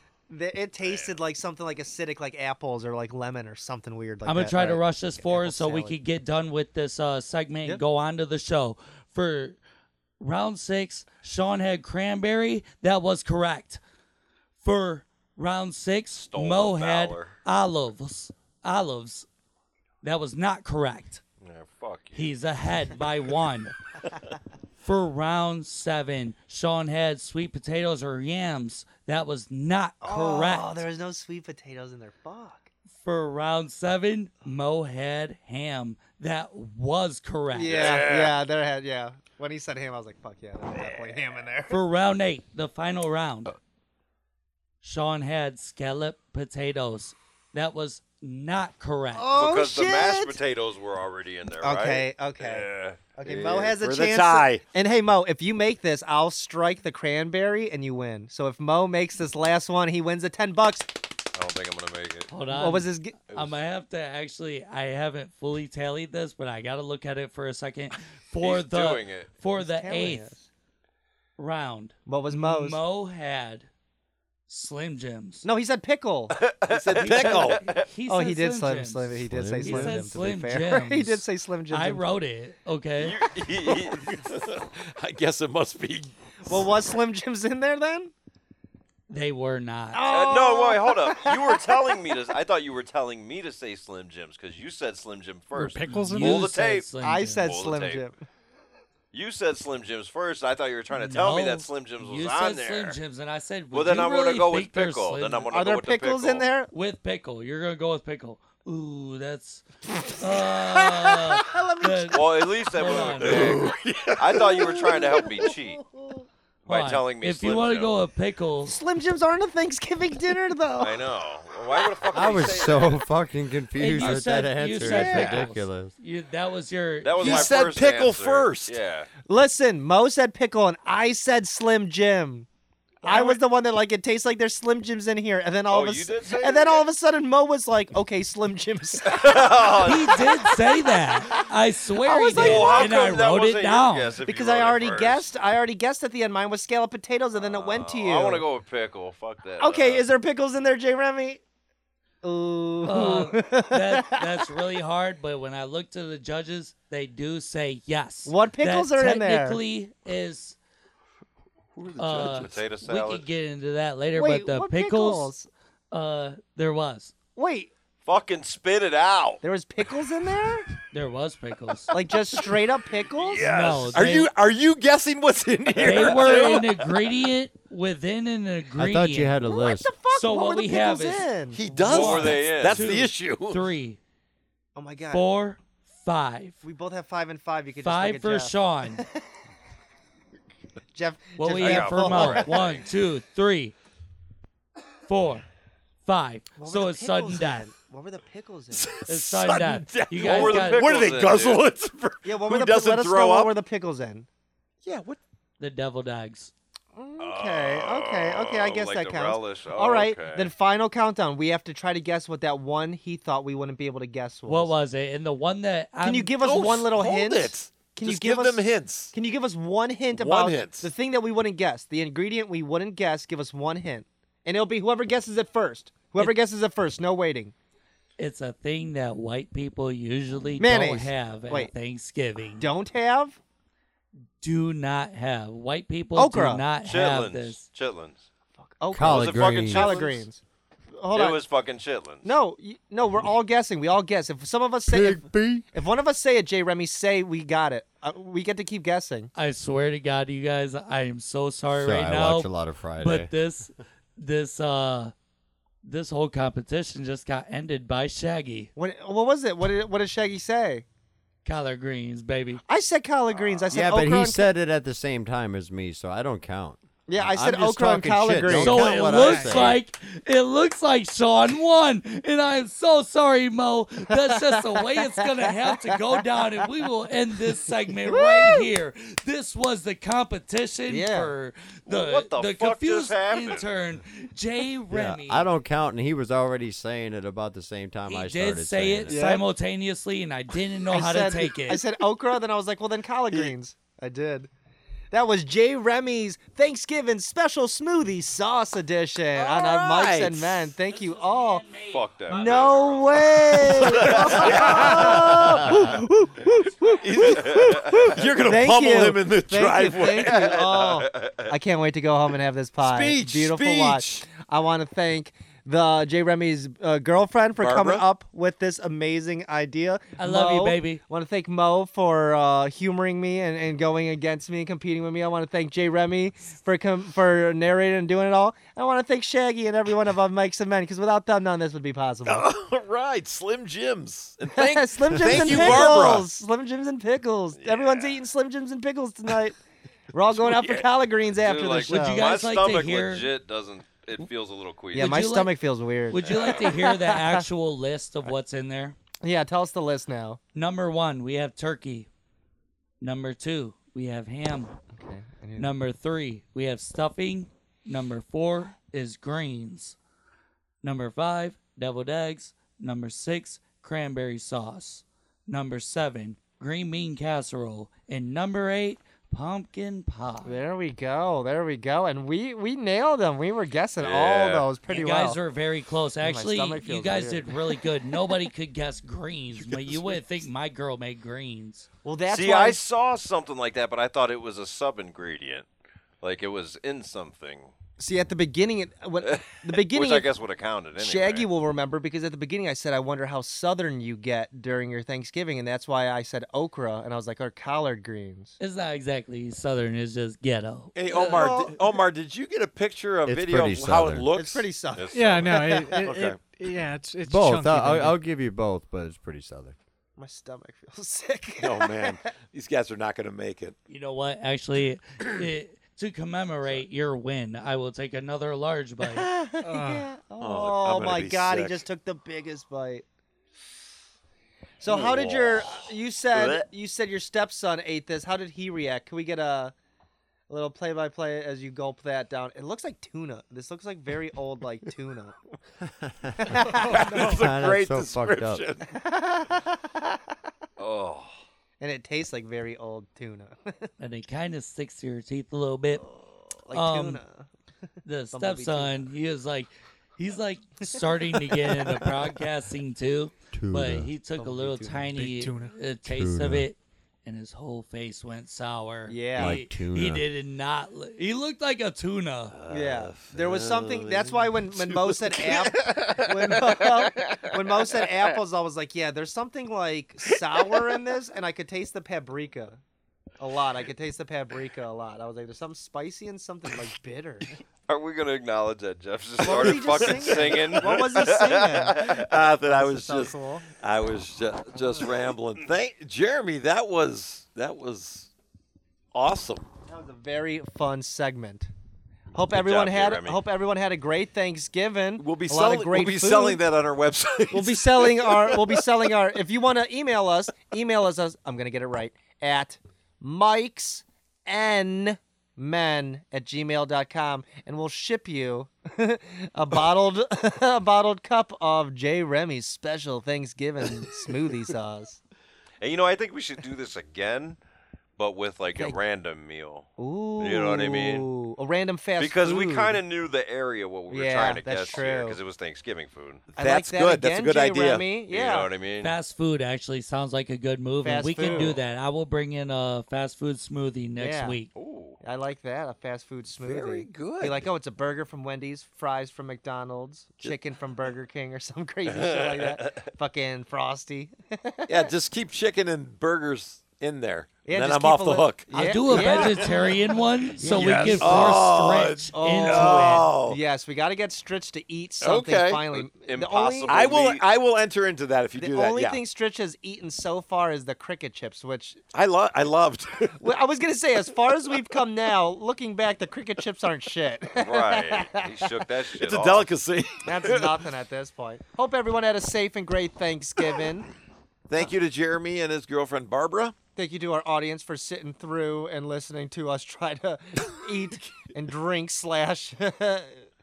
The- it tasted like something like acidic, like apples or like lemon or something weird. Like I'm gonna that, try to right? rush this Like an forward apple so we salad. could get done with this uh, segment Yeah. and go on to the show. For round six, Sean had cranberry. That was correct. For round six, Stole Mo the had valor. olives. Olives. That was not correct. Yeah, fuck you. He's ahead by one. For round seven, Sean had sweet potatoes or yams. That was not correct. Oh, there was no sweet potatoes in there. Fuck. For round seven, Mo had ham. That was correct. Yeah, yeah, there had yeah. When he said ham, I was like, fuck yeah, there's definitely ham in there. For round eight, the final round, Sean had scallop potatoes. That was not correct. Oh because shit. the mashed potatoes were already in there, Okay, right? okay. Yeah. Okay, Mo has a for the chance. to- tie. and hey, Mo, if you make this, I'll strike the cranberry and you win. So if Mo makes this last one, he wins the ten bucks. I don't think I'm gonna make it. Hold on. What was his? G- I'm gonna have to actually. I haven't fully tallied this, but I gotta look at it for a second. For He's the doing it. for the telling eighth us. round, What was Mo's? Mo had Slim Jims. No, he said pickle. It's a pickle. he oh, said he did slim, Jims. slim. He did say He slim. said Jim, Slim to be fair, he did Jims. say slim Jim. I Jim. wrote it. Okay. I guess it must be. Well, was Slim Jim's in there then? They were not. Uh, no, wait, hold up. You were telling me to. I thought you were telling me to say Slim Jims because you said Slim Jim Were first. pickles in You- it? Roll the said tape. Slim I Jims. said Roll the Slim tape. Jim. You said Slim Jims first. I thought you were trying to tell me No, that Slim Jims was you on said there. Slim Jims, and I said, Well, "Would then you I'm really gonna go with think they're pickle. Slim Then I'm Jims?" gonna Are go there with pickles the pickle. in there? with pickle. You're gonna go with pickle. Ooh, that's. Uh, that- Well, at least that Hold on. would I thought you were trying to help me cheat by Fine. telling me If Slim you want to Jim. go with pickle, Slim Jims aren't a Thanksgiving dinner though. I know. Why would the fuck would I he was say that? so fucking confused you with said- that you answer. said It's pickles. ridiculous. you, that was your. That was He my said first pickle answer. first. Yeah. Listen, Mo said pickle, and I said Slim Jim. I was the one that like it tastes like there's Slim Jims in here, and then all Oh, of a you s- did say and then all of a sudden Mo was like, "Okay, Slim Jims." he did say that. I swear I he was did, like, Well, how and come I that wrote wasn't it your down. guess if you because wrote I it already first? guessed. I already guessed at the end. Mine was scallop potatoes, and then it went to you. Oh, I want to go with pickle. Fuck that. Okay, Uh, is there pickles in there, J. Remy? Ooh. Uh, that, that's really hard, but when I look to the judges, they do say yes. What pickles that are in there? Technically, is uh, Potato we salad. could get into that later. Wait, but the what pickles, uh, there was, Wait, Fucking spit it out. there was pickles in there? there was pickles. like just straight up pickles? Yeah. No, Are they- you are you guessing what's in here? They were an ingredient within an ingredient. I thought you had a What list. the fuck? So what, what were the we have pickles in? He does. What were they in? That's Two. the issue. three, oh my god. four, five. We both have five and five. You could Five just look for at Jeff. Sean. Jeff. What Jeff, we you have got for full. Mo? One, two, three, four, five. What were so the it's sudden pickles death. in? What were the pickles in? It's sudden death. You guys were the got pick- What are they Pickles in, guzzling? dude. It's for- Yeah, what who were the pi- doesn't let us throw know up? what were the pickles in? yeah, what? the deviled eggs. Okay, okay, okay. I Oh, guess like that the counts. relish. Oh, All right, okay. then final countdown. We have to try to guess what that one he thought we wouldn't be able to guess was. What was it? And the one that Can I'm- you give us Oh, one little hold hint? it. Can you Just give, give us, them hints? Can you give us one hint One about hint. the thing that we wouldn't guess, the ingredient we wouldn't guess? Give us one hint, and it'll be whoever guesses it first. Whoever guesses it first, no waiting. It's a thing that white people usually don't Mayonnaise. have at Wait. Thanksgiving. Don't have. Do not have white people Oh, Okra. do not have Chitlins. this. Chitlins. Oh, Collard Was it fucking greens. chill- collard greens. Hold it on. was fucking chitlins. No, y- no, we're all guessing. We all guess. If some of us say, if, Big B. if one of us say it, Jay Remy, say we got it. Uh, we get to keep guessing. I swear to God, you guys, I am so sorry So right I now. watch a lot of Friday. but this, this, uh, this whole competition just got ended by Shaggy. What, what was it? What did, what did Shaggy say? collard greens, baby. I said collard greens. I said yeah, okra but he and- said it at the same time as me, so I don't count. Yeah, I I'm said just okra and talking collard shit. greens. Don't So count it what I looks say. like it looks like Sean won, and I am so sorry, Mo. That's just the way it's gonna have to go down, and we will end this segment right here. This was the competition Yeah. for the What the fuck just confused happened? intern Jay Yeah, Remy. I don't count, and he was already saying it about the same time he I started did say saying it simultaneously, and I didn't know I how said, to take it. I said okra, then I was like, well, then collard greens. I did. That was Jay Remy's Thanksgiving special smoothie sauce edition on our mics and men. Thank you all. Fuck that. No way! You're gonna Thank pummel you. him in the Thank driveway. You, thank you. Oh, I can't wait to go home and have this pie. Speech, Beautiful speech. watch. I want to thank the J. Remy's uh, girlfriend for coming Barbara? up with this amazing idea. I love you, Mo, baby. I want to thank Mo for uh, humoring me and, and going against me and competing with me. I want to thank J. Remy for com- for narrating and doing it all. I want to thank Shaggy and everyone of uh, Mike's and Men because without them, none of this would be possible. All right, Slim Jims. And thank, Slim Jims thank and you, pickles. Barbara. Slim Jims and pickles. Everyone's eating Slim Jims and pickles tonight. We're all going out for collard greens Dude, after like, the show. would you my guys like to stomach hear- legit doesn't. It feels a little queasy. yeah, my you like- stomach feels weird. Would you like to hear the actual list of what's in there? yeah, tell us the list now. Number one, we have turkey. Number two, we have ham. Okay. Number three, we have stuffing. Number four is greens. Number five, deviled eggs. Number six, cranberry sauce. Number seven, green bean casserole. And number eight, pumpkin pie. There we go. There we go. And we we nailed them. We were guessing Yeah. all those pretty You well. guys are very close. Actually, stomach you feels guys weird. did really good. Nobody could guess greens, but you would think my girl made greens. well, that's See, why I saw something like that, but I thought it was a sub ingredient. Like it was in something. see at the beginning. It, when, the beginning. Which I it- guess would have counted anyway. Shaggy will remember because at the beginning I said, I wonder how southern you get during your Thanksgiving. And that's why I said okra. And I was like, or collard greens. It's not exactly southern. It's just ghetto. Hey Omar, di- Omar, did you get a picture, a It's video of pretty how it southern. looks? Uh, It's pretty southern. It's- Yeah, no. It, it, Okay. it- yeah, it's it's Both. Chunky, I'll, I'll- baby. I'll give you both, but it's pretty southern. My stomach feels sick. oh man, these guys are not going to make it. You know what? Actually, it, to commemorate your win, I will take another large bite. yeah. Oh, Oh, I'm gonna my be god, he sick. just took the biggest bite. So how did your you said you said your stepson ate this. How did he react? Can we get a little play by play as you gulp that down? It looks like tuna. This looks like very old like tuna. That's Ah, That's a great so fucked up. description. Oh. And it tastes like very old tuna. and it kind of sticks to your teeth a little bit. like Um, tuna. The Bumblebee stepson, he was like, he's like starting to get into broadcasting too, but he took a little tiny Big tuna. uh, taste of Tuna. it. And his whole face went sour. Yeah. he, Like He tuna. did not. Look, he looked like a tuna. Uh, Yeah, there was something. That's why when, when Mo said apple, when, Mo- when Mo said apples, I was like, yeah, there's something like sour in this, and I could taste the paprika a lot. I could taste the paprika a lot. I was like, there's something spicy and something like bitter. Are we gonna acknowledge that Jeff just What started was he just fucking singing? singing? What was he singing? Uh, that I was so just, cool. I was just, just rambling. Thank Jeremy. That was that was awesome. That was a very fun segment. Hope everyone job, had. Jeremy. Hope everyone had a great Thanksgiving. We'll be a lot selling. of great we'll be food. selling that on our website. We'll be selling our. We'll be selling our. If you want to email us, email us. us- I'm gonna get it right at Mike's N men at gmail.com and we'll ship you a bottled a bottled cup of J. Remy's special Thanksgiving smoothie sauce. And you know, I think we should do this again, but with like a random meal. Ooh. know what I mean? A random fast Because we food. kind of knew the area what we were Yeah, trying to that's guess here true. because it was Thanksgiving food. I That's like that good. That's a again, good J. idea. Remy. Yeah. You know what I mean? Fast food actually sounds like a good move, and Uh, Fast we can do food. that. I will bring in a fast food smoothie next Yeah. week. Ooh. I like that. A fast food smoothie. Very good. Be like, oh, it's a burger from Wendy's, fries from McDonald's, chicken from Burger King, or some crazy shit like that. Fucking frosty. yeah, just keep chicken and burgers in there. Yeah, then just I'm keep off a the little- hook. Yeah, I'll do a yeah. vegetarian one so Yes. we can force Oh, stretch oh, into it. Oh, Yes, we got to get Stritch to eat something Okay. finally. The only, Impossible. I will. meat. I will enter into that if you the do that. only yeah, thing Stritch has eaten so far is the cricket chips, which I love. I loved. well, I was going to say, as far as we've come now, looking back, the cricket chips aren't shit. right. He shook that shit it's a off. delicacy. That's nothing at this point. Hope everyone had a safe and great Thanksgiving. Thank you to Jeremy and his girlfriend Barbara. Thank you to our audience for sitting through and listening to us try to eat and drink slash the